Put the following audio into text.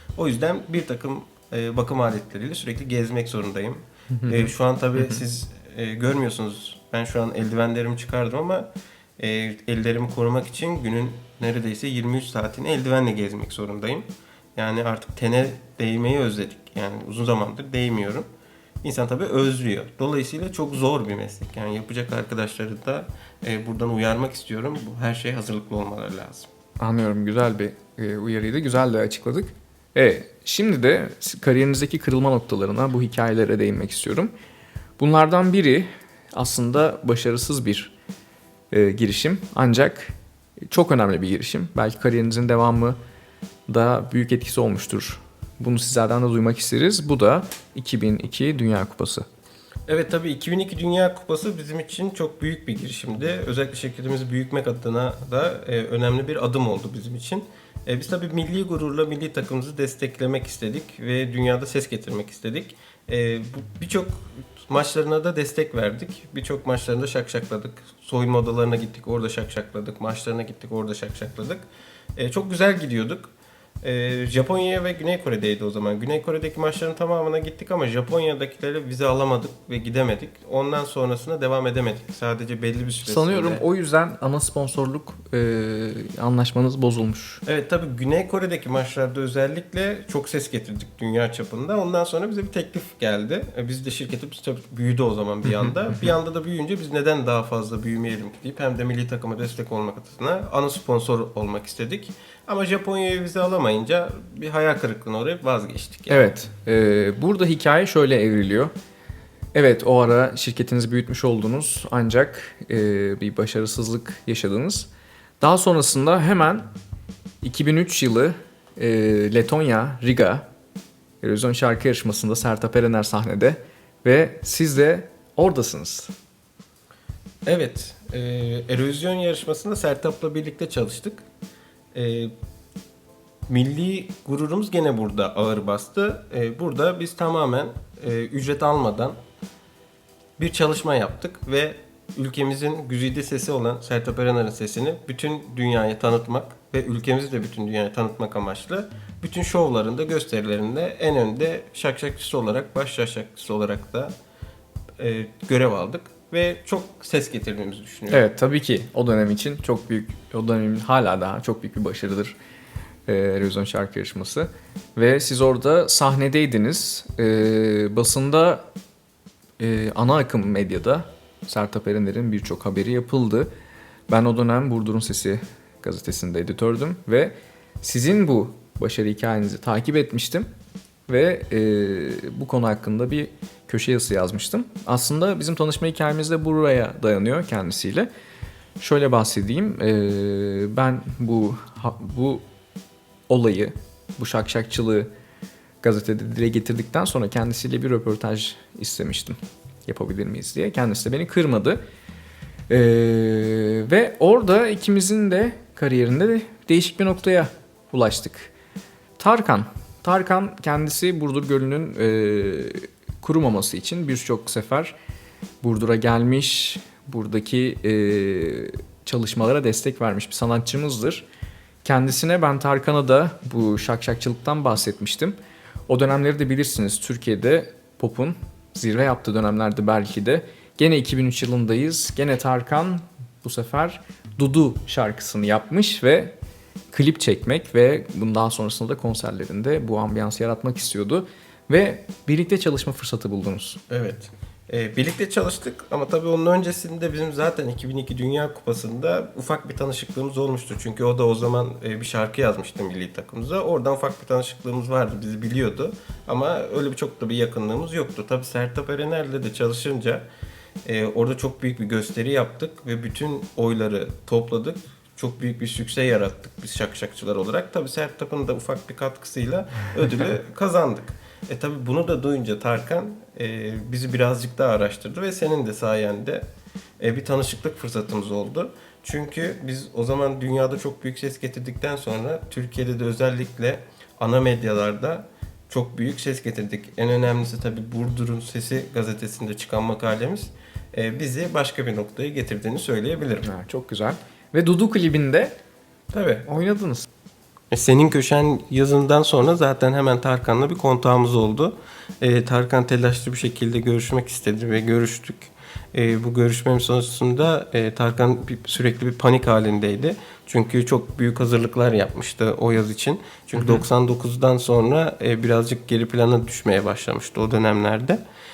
O yüzden bir takım e, bakım aletleriyle sürekli gezmek zorundayım. E, şu an tabii siz e, görmüyorsunuz. Ben şu an eldivenlerimi çıkardım ama e, ellerimi korumak için günün neredeyse 23 saatini eldivenle gezmek zorundayım. Yani artık tene değmeyi özledik. Yani uzun zamandır değmiyorum. İnsan tabii özlüyor. Dolayısıyla çok zor bir meslek. Yani yapacak arkadaşları da e, buradan uyarmak istiyorum. Bu her şeye hazırlıklı olmaları lazım. Anlıyorum. Güzel bir e, uyarıydı. Güzel de açıkladık. Evet. Şimdi de kariyerinizdeki kırılma noktalarına, bu hikayelere değinmek istiyorum. Bunlardan biri aslında başarısız bir e, girişim. Ancak çok önemli bir girişim. Belki kariyerinizin devamı da büyük etkisi olmuştur. Bunu sizlerden de duymak isteriz. Bu da 2002 Dünya Kupası. Evet tabii 2002 Dünya Kupası bizim için çok büyük bir girişimdi. Özellikle şirketimizi büyütmek adına da e, önemli bir adım oldu bizim için. E, biz tabii milli gururla milli takımımızı desteklemek istedik ve dünyada ses getirmek istedik. E, Birçok maçlarına da destek verdik. Birçok maçlarında şakşakladık. Soyunma odalarına gittik orada şakşakladık. Maçlarına gittik orada şakşakladık. E, çok güzel gidiyorduk. Ee, Japonya ve Güney Kore'deydi o zaman. Güney Kore'deki maçların tamamına gittik ama Japonya'dakilere vize alamadık ve gidemedik. Ondan sonrasına devam edemedik. Sadece belli bir süre Sanıyorum o yüzden ana sponsorluk e, anlaşmanız bozulmuş. Evet tabii Güney Kore'deki maçlarda özellikle çok ses getirdik dünya çapında. Ondan sonra bize bir teklif geldi. E, Biz de şirketimiz tabii büyüdü o zaman bir anda. bir anda da büyüyünce biz neden daha fazla büyümeyelim deyip hem de milli takıma destek olmak adına ana sponsor olmak istedik. Ama Japonya'ya vize alamayınca bir hayal kırıklığına uğrayıp vazgeçtik. yani. Evet, e, burada hikaye şöyle evriliyor. Evet, o ara şirketinizi büyütmüş oldunuz ancak e, bir başarısızlık yaşadınız. Daha sonrasında hemen 2003 yılı e, Letonya, Riga Eurovision şarkı yarışmasında Sertab Erener sahnede ve siz de oradasınız. Evet, e, erozyon yarışmasında Sertap'la birlikte çalıştık. E, milli gururumuz gene burada ağır bastı. E, burada biz tamamen e, ücret almadan bir çalışma yaptık ve ülkemizin güzide sesi olan Sertab Erener'in sesini bütün dünyaya tanıtmak ve ülkemizi de bütün dünyaya tanıtmak amaçlı bütün şovlarında, gösterilerinde en önde şakşakçısı olarak, baş şakşakçısı olarak da e, görev aldık ve çok ses getirdiğimizi düşünüyorum. Evet tabii ki o dönem için çok büyük, o dönemin hala daha çok büyük bir başarıdır e, Eurovision şarkı yarışması. Ve siz orada sahnedeydiniz. E, basında e, ana akım medyada Sertab Erener'in birçok haberi yapıldı. Ben o dönem Burdur'un Sesi gazetesinde editördüm ve sizin bu başarı hikayenizi takip etmiştim ve e, bu konu hakkında bir köşe yazısı yazmıştım. Aslında bizim tanışma hikayemiz de buraya dayanıyor kendisiyle. Şöyle bahsedeyim. e, ben bu bu olayı, bu şakşakçılığı gazetede dile getirdikten sonra kendisiyle bir röportaj istemiştim. Yapabilir miyiz diye. Kendisi de beni kırmadı. Ee, ve orada ikimizin de kariyerinde de değişik bir noktaya ulaştık. Tarkan. Tarkan kendisi Burdur Gölü'nün e, kurumaması için birçok sefer Burdur'a gelmiş, buradaki e, çalışmalara destek vermiş bir sanatçımızdır. Kendisine ben Tarkan'a da bu şakşakçılıktan bahsetmiştim. O dönemleri de bilirsiniz Türkiye'de pop'un zirve yaptığı dönemlerde belki de. Gene 2003 yılındayız. Gene Tarkan bu sefer Dudu şarkısını yapmış ve klip çekmek ve bundan sonrasında da konserlerinde bu ambiyansı yaratmak istiyordu. Ve birlikte çalışma fırsatı buldunuz. Evet. Ee, birlikte çalıştık ama tabii onun öncesinde bizim zaten 2002 Dünya Kupası'nda ufak bir tanışıklığımız olmuştu. Çünkü o da o zaman e, bir şarkı yazmıştı milli takımımıza. Oradan ufak bir tanışıklığımız vardı. Bizi biliyordu. Ama öyle bir çok da bir yakınlığımız yoktu. Tabii Sertab Erener'le de çalışınca e, orada çok büyük bir gösteri yaptık ve bütün oyları topladık. Çok büyük bir sükse yarattık biz şakşakçılar olarak. Tabii Sertab'ın da ufak bir katkısıyla ödülü kazandık. E tabi bunu da duyunca Tarkan e, bizi birazcık daha araştırdı ve senin de sayende e, bir tanışıklık fırsatımız oldu. Çünkü biz o zaman dünyada çok büyük ses getirdikten sonra Türkiye'de de özellikle ana medyalarda çok büyük ses getirdik. En önemlisi tabi Burdur'un Sesi gazetesinde çıkan makalemiz e, bizi başka bir noktaya getirdiğini söyleyebilirim. Ha, çok güzel. Ve Dudu klibinde Tabii. oynadınız. E, Senin Köşen yazından sonra zaten hemen Tarkan'la bir kontağımız oldu. E, Tarkan telaşlı bir şekilde görüşmek istedi ve görüştük. E, bu görüşmemiz sonucunda e, Tarkan bir- sürekli bir panik halindeydi. Çünkü çok büyük hazırlıklar yapmıştı o yaz için. Çünkü 99'dan sonra e, birazcık geri plana düşmeye başlamıştı o dönemlerde.